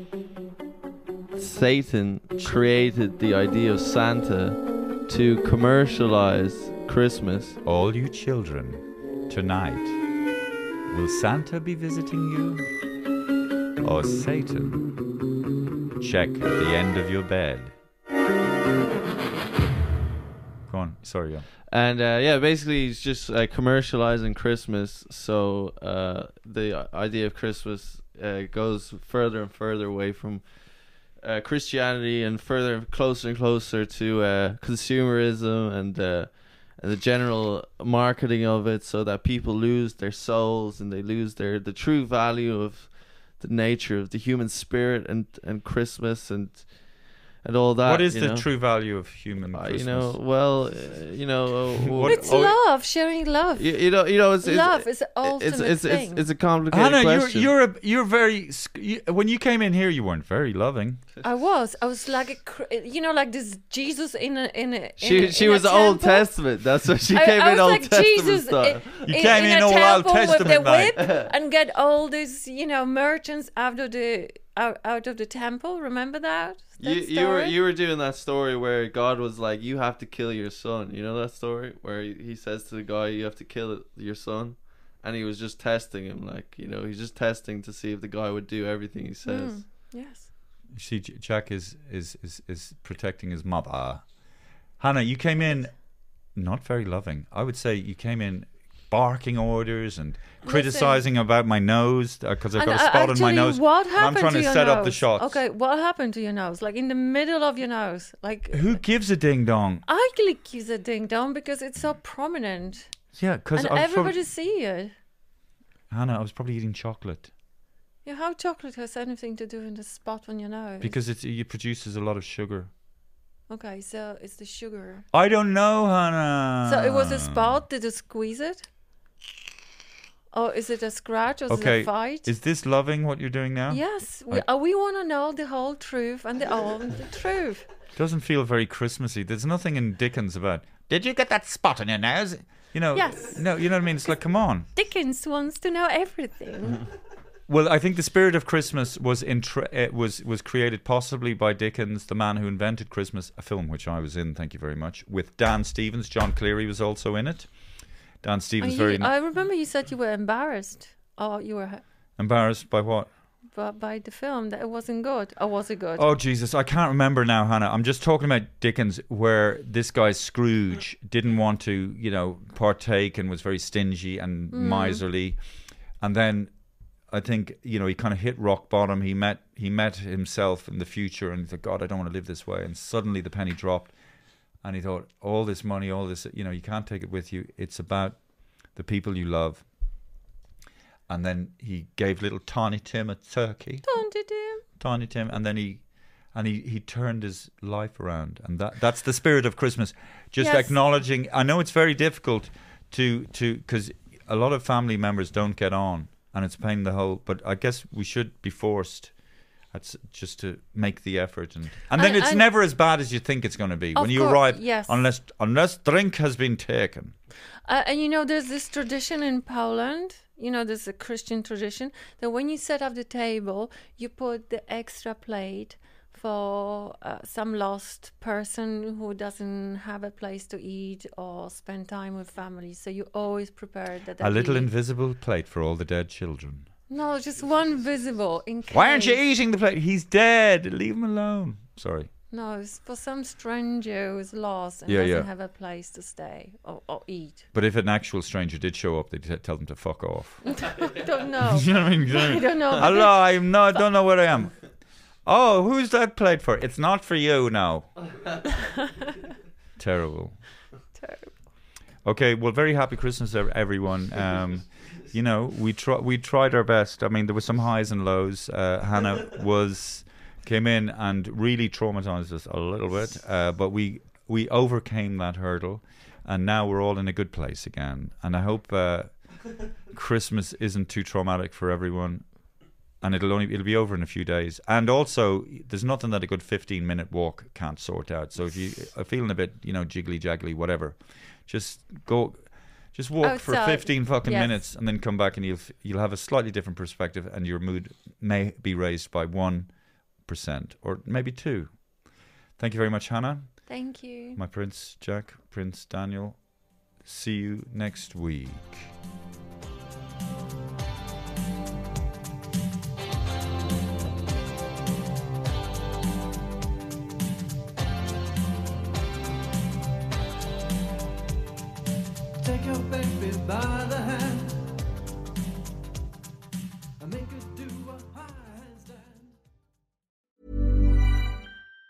Satan created the idea of Santa to commercialize Christmas. All you children, tonight, will Santa be visiting you? Or Satan? Check at the end of your bed. Go on, sorry, go on. And uh, yeah, basically, he's just uh, commercializing Christmas. So uh, the i- idea of Christmas uh, goes further and further away from uh, Christianity and further and closer and closer to uh, consumerism and, uh, and the general marketing of it, so that people lose their souls and they lose their the true value of the nature of the human spirit and, and Christmas and and all that. what is Uh, you the know? true value of human Uh, Christmas? oh, you know, well, uh, you know, uh, what- It's love, sharing love. You, you know, you know, it's, it's love is the it's, ultimate it's, it's, thing. it's a complicated Hannah, you're, question. you're, a, you're very. sc- You, when you came in here, you weren't very loving. I was. I was like a, cr- you know, like this Jesus in a in a. In she a, she in a was Old temple. Testament. That's what she I, came I in was Old like Testament Jesus style. in, You in, came in in a all Old temple with the Testament, mate. whip and get all these, you know, merchants out of the out, out of the temple. Remember that? that you, you were story? you were doing that story where God was like, "You have to kill your son." You know that story where he he says to the guy, "You have to kill your son," and he was just testing him, like you know, he's just testing to see if the guy would do everything he says. Mm, yes. You see, J- Jack is, is, is, is protecting his mother. Hannah, you came in not very loving. I would say you came in barking orders and criticizing about my nose because I've And got a I- spot on my actually, nose. What and happened I'm trying to, your set nose? up the shots. Okay, what happened to your nose? Like in the middle of your nose, like. Who gives a ding dong? I click you the ding dong because it's so prominent, Yeah, because and everybody see it. Hannah, I was probably eating chocolate Yeah, how chocolate has anything to do with the spot on your nose? because it, it produces a lot of sugar. okay, so it's the sugar. I don't know, Hannah. So it was a spot. Did you squeeze it? Or is it a scratch? Or is Okay, it a fight? is this loving what you're doing now? yes, we, I- uh, we want to know the whole truth and the only truth. Doesn't feel very Christmassy. There's nothing in Dickens about. Did you get that spot on your nose? You know. Yes. No, you know what I mean. It's like, come on. Dickens wants to know everything. Well, I think the spirit of Christmas was in uh, was was created possibly by Dickens, the man who invented Christmas, a film which I was in. Thank you very much. With Dan Stevens, John Cleary was also in it. Dan And Stevens you- very I remember you said you were embarrassed, or you were embarrassed by what? by, by the film that it wasn't good. Or was it good? Oh Jesus, I can't remember now, Hannah. I'm just talking about Dickens, where this guy Scrooge didn't want to, you know, partake and was very stingy and Mm. miserly, and then I think you know he kind of hit rock bottom. He met he met himself in the future and he thought, God, I don't want to live this way. And suddenly the penny dropped, And he thought, all this money, all this, you know, you can't take it with you. It's about the people you love. And then he gave little Tiny Tim a turkey. Tiny Tim. Tiny Tim. And then he. And he, he turned his life around, and that, that's the spirit of Christmas. Just Yes. acknowledging. I know it's very difficult to to because a lot of family members don't get on, and it's a pain in the whole. But I guess we should be forced. That's just to make the effort, and and then And- it's and- never as bad as you think it's going to be Of when you cour- arrive. yes. Unless unless drink has been taken. Uh, and you know, there's this tradition in Poland. You know, there's a Christian tradition that when you set up the table, you put the extra plate for uh, some lost person who doesn't have a place to eat or spend time with family. So you always prepare that. A little meal. invisible plate for all the dead children. No, just one visible. In case. Why aren't you eating the plate? He's dead. Leave him alone. Sorry. No, it's for some stranger who's lost and Yeah, doesn't yeah. have a place to stay or, or eat. But if an actual stranger did show up, they'd t- tell them to fuck off. I don't know. you know what I mean? You know what I I mean? don't know. Hello, I'm not. I don't know where I am. Oh, who's that plate for? It's not for you now. Terrible. Terrible. Okay, well, very happy Christmas, ev- everyone. Um, you know, we try, we tried our best. I mean, there were some highs and lows. Uh, Hannah was came in and really traumatized us a little bit, uh, but we we overcame that hurdle, and now we're all in a good place again. And I hope uh, Christmas isn't too traumatic for everyone, and it'll only it'll be over in a few days. And also, there's nothing that a good 15 minute walk can't sort out. So if you are feeling a bit, you know, jiggly jaggly, whatever, just go, just walk for Outside, 15 fucking yes. minutes, and then come back, and you'll f- you'll have a slightly different perspective, and your mood may be raised by one percent or maybe two. Thank you very much, Hannah. Thank you. My Prince Jack, Prince Daniel. See you next week. Hmm. Take your baby by the hand and make her do a handstand.